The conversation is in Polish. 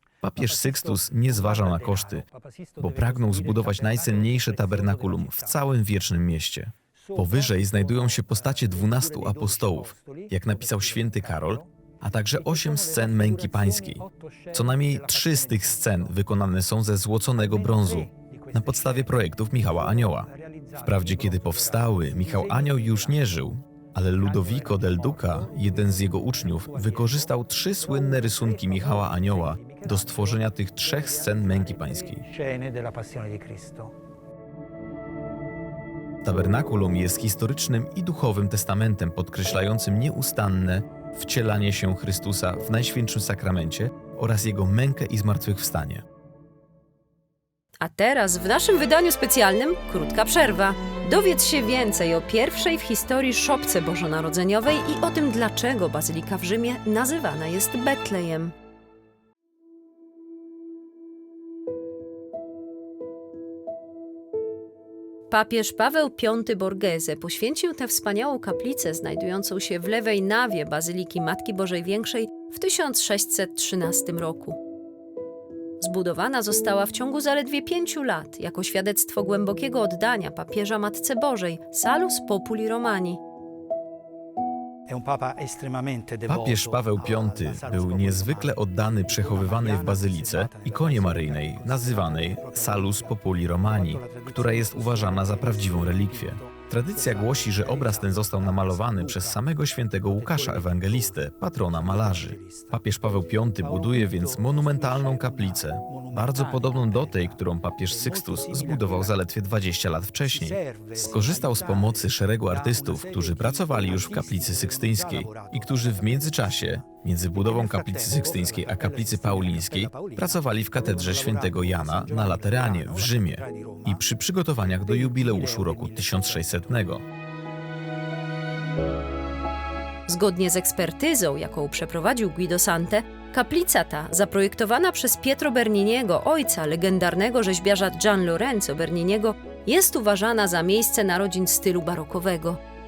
Papież Sykstus nie zważał na koszty, bo pragnął zbudować najcenniejsze tabernakulum w całym wiecznym mieście. Powyżej znajdują się postacie dwunastu apostołów, jak napisał święty Karol, a także osiem scen męki pańskiej. Co najmniej trzy z tych scen wykonane są ze złoconego brązu, na podstawie projektów Michała Anioła. Wprawdzie, kiedy powstały, Michał Anioł już nie żył, ale Ludovico del Duca, jeden z jego uczniów, wykorzystał trzy słynne rysunki Michała Anioła do stworzenia tych trzech scen męki pańskiej. Scene della passione di Cristo. Tabernakulum jest historycznym i duchowym testamentem podkreślającym nieustanne wcielanie się Chrystusa w Najświętszym Sakramencie oraz Jego mękę i zmartwychwstanie. A teraz w naszym wydaniu specjalnym krótka przerwa. Dowiedz się więcej o pierwszej w historii szopce bożonarodzeniowej i o tym, dlaczego bazylika w Rzymie nazywana jest Betlejem. Papież Paweł V Borghese poświęcił tę wspaniałą kaplicę znajdującą się w lewej nawie Bazyliki Matki Bożej Większej w 1613 roku. Zbudowana została w ciągu zaledwie pięciu lat jako świadectwo głębokiego oddania papieża Matce Bożej Salus Populi Romani. Papież Paweł V był niezwykle oddany przechowywanej w bazylice ikonie maryjnej, nazywanej Salus Populi Romani, która jest uważana za prawdziwą relikwię. Tradycja głosi, że obraz ten został namalowany przez samego świętego Łukasza Ewangelistę, patrona malarzy. Papież Paweł V buduje więc monumentalną kaplicę, bardzo podobną do tej, którą papież Sykstus zbudował zaledwie 20 lat wcześniej. Skorzystał z pomocy szeregu artystów, którzy pracowali już w kaplicy sykstyńskiej i którzy w międzyczasie, między budową kaplicy sykstyńskiej a kaplicy paulińskiej, pracowali w katedrze świętego Jana na Lateranie w Rzymie i przy przygotowaniach do jubileuszu roku 1600. Zgodnie z ekspertyzą, jaką przeprowadził Guido Sante, kaplica ta, zaprojektowana przez Pietro Berniniego, ojca legendarnego rzeźbiarza Gian Lorenzo Berniniego, jest uważana za miejsce narodzin stylu barokowego.